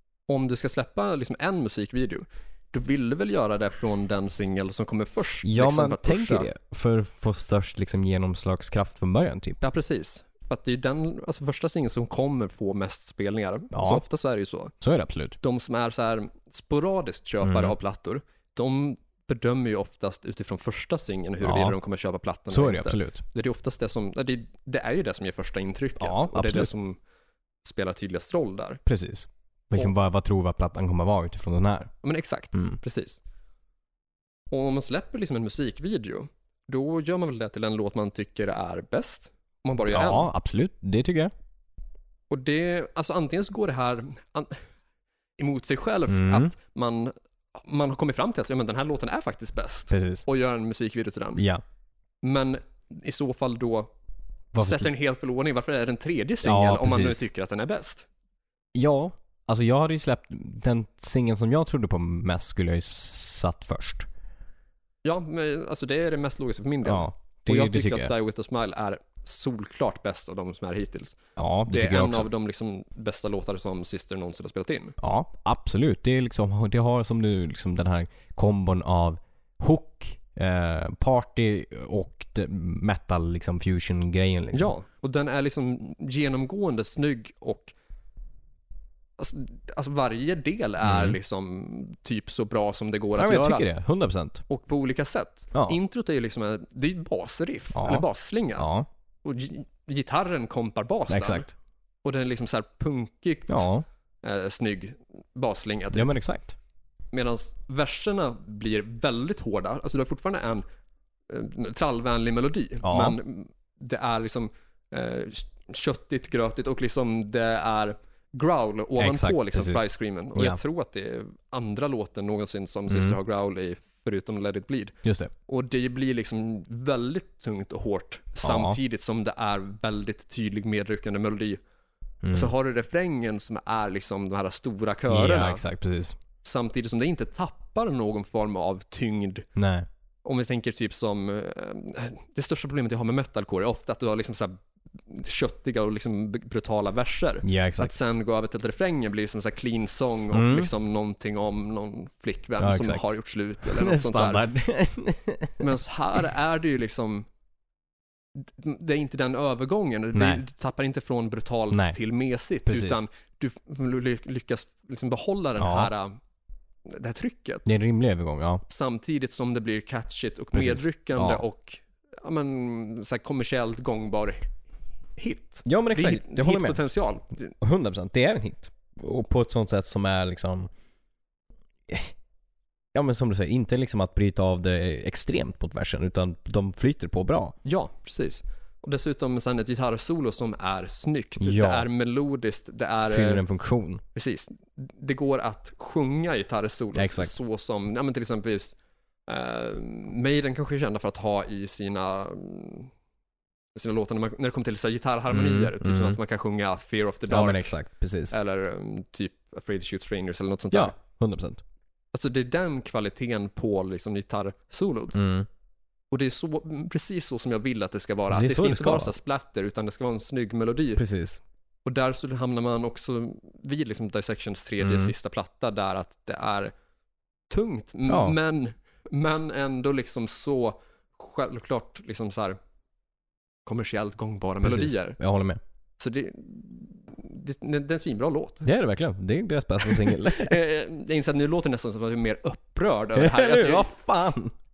Om du ska släppa liksom en musikvideo, då vill du väl göra det från den singel som kommer först? Ja, liksom, för man att pusha. tänker det. För att få störst liksom, genomslagskraft från början typ. Ja, precis. För att det är ju den alltså, första singeln som kommer få mest spelningar. Ja. Så ofta så är det ju så. Så är det absolut. De som är så här sporadiskt köpare Mm. av plattor, de bedömer ju oftast utifrån första singeln huruvida Ja. de kommer köpa plattan Så är eller det inte. absolut. Det är ju oftast det som, det är, det är ju det som ger första intrycket. Ja, och det är det absolut. som spelar tydligast roll där. Precis. Liksom, vad, vad tror vi att plattan kommer vara utifrån den här? Ja, Men exakt, Mm. precis. Och om man släpper liksom en musikvideo, då gör man väl det till en låt man tycker är bäst. Om man bara gör en. Ja, absolut. Det tycker jag. Och det, alltså antingen så går det här an, emot sig själv, Mm. att man, man har kommit fram till att ja, men den här låten är faktiskt bäst Precis. och gör en musikvideo till den. Ja. Men i så fall då Varför sätter slä- den helt fel ordning. Varför är den tredje singel om man nu precis. tycker att den är bäst? Ja, alltså jag hade ju släppt den singeln som jag trodde på mest skulle jag ju satt först. Ja, men alltså det är det mest logiska för min del. Ja, det, och jag det tycker, tycker jag. att Die With A Smile är solklart bäst av de som är hittills. ja, det, Det tycker är jag en också. av de liksom bästa låtar som Sister någonsin har spelat in. Ja, absolut. Det, är liksom, det har som du, liksom den här kombon av hook, eh, party och de- metal liksom, fusion-grejen. Liksom. Ja, och den är liksom genomgående snygg och alltså, alltså varje del är Mm. liksom typ så bra som det går Ja, att men jag göra. tycker det. 100%. procent. Och på olika sätt. Ja. Introt är ju liksom en, det är ju ett basriff, Ja. eller basslinga. Ja, Och gi- gitarren kompar basen. exakt. Och den är liksom så här punkigt Ja, eh, snygg basslinga. Typ. ja, men exakt. Medan verserna blir väldigt hårda. Alltså det är fortfarande en eh, trallvänlig melodi. Ja. Men det är liksom eh, köttigt, grötigt och liksom det är growl ovanpå Exakt, liksom precis. fly screamen. Och Ja. Mm. jag tror att det är andra låten någonsin som Sister har growl i, förutom Let It Bleed. Just det. Och det blir liksom väldigt tungt och hårt samtidigt som det är väldigt tydlig medryckande melodi. Mm. Så har du refrängen som är liksom de här stora körerna. Ja, exakt. Precis. Samtidigt som det inte tappar någon form av tyngd. Nej. Om vi tänker typ som, eh, det största problemet jag har med metalcore är ofta att du har liksom så här köttiga och liksom brutala verser. Ja, Att exakt. sen gå över till refrängen blir som så här clean song och Mm. liksom någonting om någon flickvän Ja, som exakt. har gjort slut eller något sånt där. Standard. Men så här är det ju liksom, det är inte den övergången. Det, Nej. du tappar inte från brutalt Nej. till mesigt. Precis. Utan du f- ly- lyckas liksom behålla den Ja. här, eh, det här trycket. det är en rimlig övergång, ja. Samtidigt som det blir catchigt och Precis. medryckande Ja. och ja, men, så här kommersiellt gångbar hit. Ja, men Det är exakt. hit- Jag håller med. hitpotential. Det- 100% det är en hit. Och på ett sånt sätt som är liksom eh, Ja men som du säger, inte liksom att bryta av det extremt mot versen utan de flyter på bra. Ja, precis. Och dessutom sen ett gitarrsolo som är snyggt. Ja. Det är melodiskt. Det är... Fyller eh, en funktion. Precis. Det går att sjunga gitarrsolot Exakt. så som, ja men till exempel eh, Maiden kanske är kända för att ha i sina mm, sina låtar när, man, när det kommer till så här gitarrharmonier. Mm, typ som mm. att man kan sjunga Fear of the Ja Dark men exakt, precis. eller mm, typ Afraid to Shoot Strangers eller något sånt där. Ja, 100%. Alltså det är den kvaliteten på liksom gitarrsolot. Mm. Och det är så, mm, precis så som jag vill att det ska vara. Det är Att det så ska det inte ska vara vara. så här splatter utan det ska vara en snygg melodi. Precis. Och där så hamnar man också vid liksom Dissections tredje Mm. sista platta där att det är tungt m- Ja. men, men ändå liksom så självklart liksom så här kommersiellt gångbara Precis. melodier. Jag håller med. Så det, det, det är en svinbra låt. Det är det verkligen. Det är deras bästa singel. Eh, Jag inser att nu låter det nästan som att jag är mer upprörd över det här. Alltså, Eller hur? jag, Vad fan!